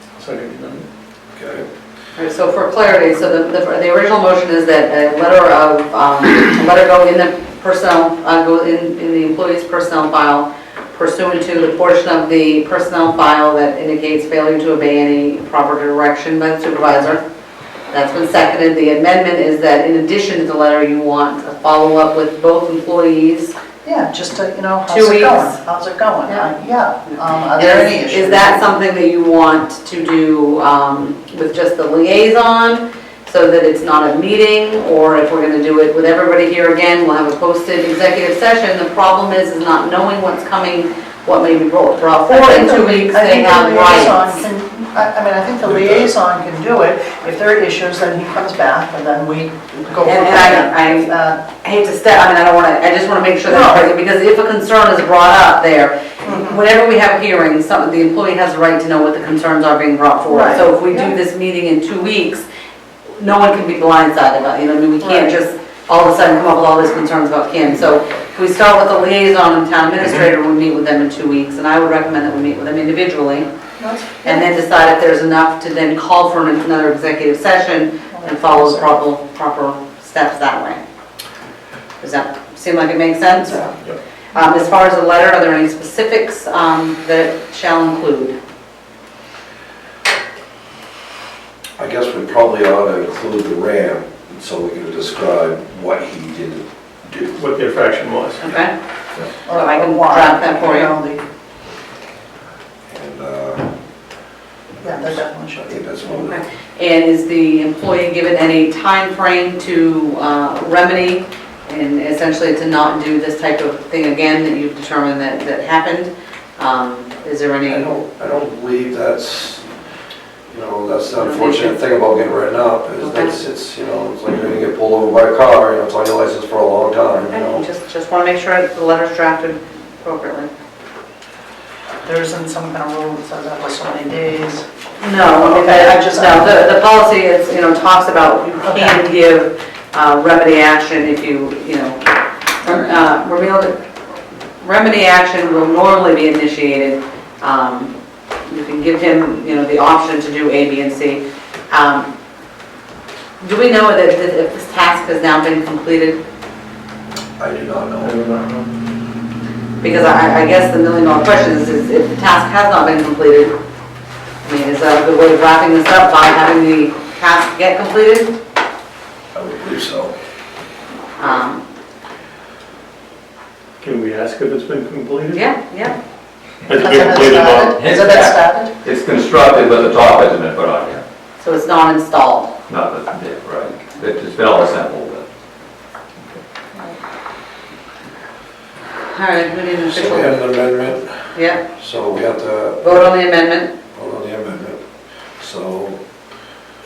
Second amendment. okay? All right, so for clarity, so the, the the original motion is that a letter of, um, a letter go in the personnel, uh, go in, in the employee's personnel file pursuant to the portion of the personnel file that indicates failure to obey any proper direction by the supervisor. That's been seconded. The amendment is that in addition to the letter, you want a follow-up with both employees. Yeah, just to, you know, how's Two it weeks. going? How's it going? Yeah. Uh, Yeah, um, are there any Is- issues? Is that something that you want to do um, with just the liaison, so that it's not a meeting? Or if we're gonna do it with everybody here again, we'll have a posted executive session. The problem is, is not knowing what's coming, what may be brought brought I forward in think the- two weeks, I they think the have liaison rights. can- I, I mean, I think the liaison can do it. If there are issues, then he comes back and then we go from And- and I- there. I- Uh, I hate to step, I mean, I don't wanna, I just wanna make sure that, No. Mm-hmm. because if a concern is brought up there, whenever we have hearings, some, the employee has a right to know what the concerns are being brought forward. Right. So if we do Yeah. this meeting in two weeks, no one can be blindsided about, you know, I mean, we can't Right. just all of a sudden come up with all these concerns about Kim. So if we start with the liaison and town administrator, we meet with them in two weeks, and I would recommend that we meet with them individually, that's- and then decide if there's enough to then call for another executive session and follow the proper, proper steps that way. Does that seem like it makes sense? Yeah. Yep. Um, as far as the letter, are there any specifics, um, that shall include? I guess we probably ought to include the RAM, so we can describe what he didn't do. What the infraction was. Okay? or- I can or why, draft that for you. know, the- And uh, Yeah, that definitely I should think be. that's one of the, And is the employee given any time frame to uh, remedy and essentially to not do this type of thing again that you've determined that, that happened? Um, Is there I any, don't, I don't believe that's, you know, that's the unfortunate thing about getting written up, is that's, it's, you know, it's like you're gonna get pulled over by a car, you know, it's on your license for a long time, you know? just, just want to make sure the letter's drafted appropriately. There isn't some kind of rule that says that was so many days. No, I mean, I I just, no, the, the policy is, you know, talks about you can give uh, remedy action if you, you know, uh, remedial- remedy action will normally be initiated. Um, You can give him, you know, the option to do A, B, and C. Um, Do we know that that if this task has now been completed? I do not know. Because I, I guess the million dollar question is, is if the task has not been completed, I mean, is that a good way of wrapping this up by having the task get completed? I would believe so. Um, Can we ask if it's been completed? Yeah, yeah. Has it been Hasn't it completed, Bob? started? Hasn't it started? It's constructed, but the top hasn't been put on yet. So it's not installed. Not that, yeah, right. It's been all assembled, but. All right, we need an So we had official, an amendment, yeah. so we have to Vote on the amendment. vote on the amendment. So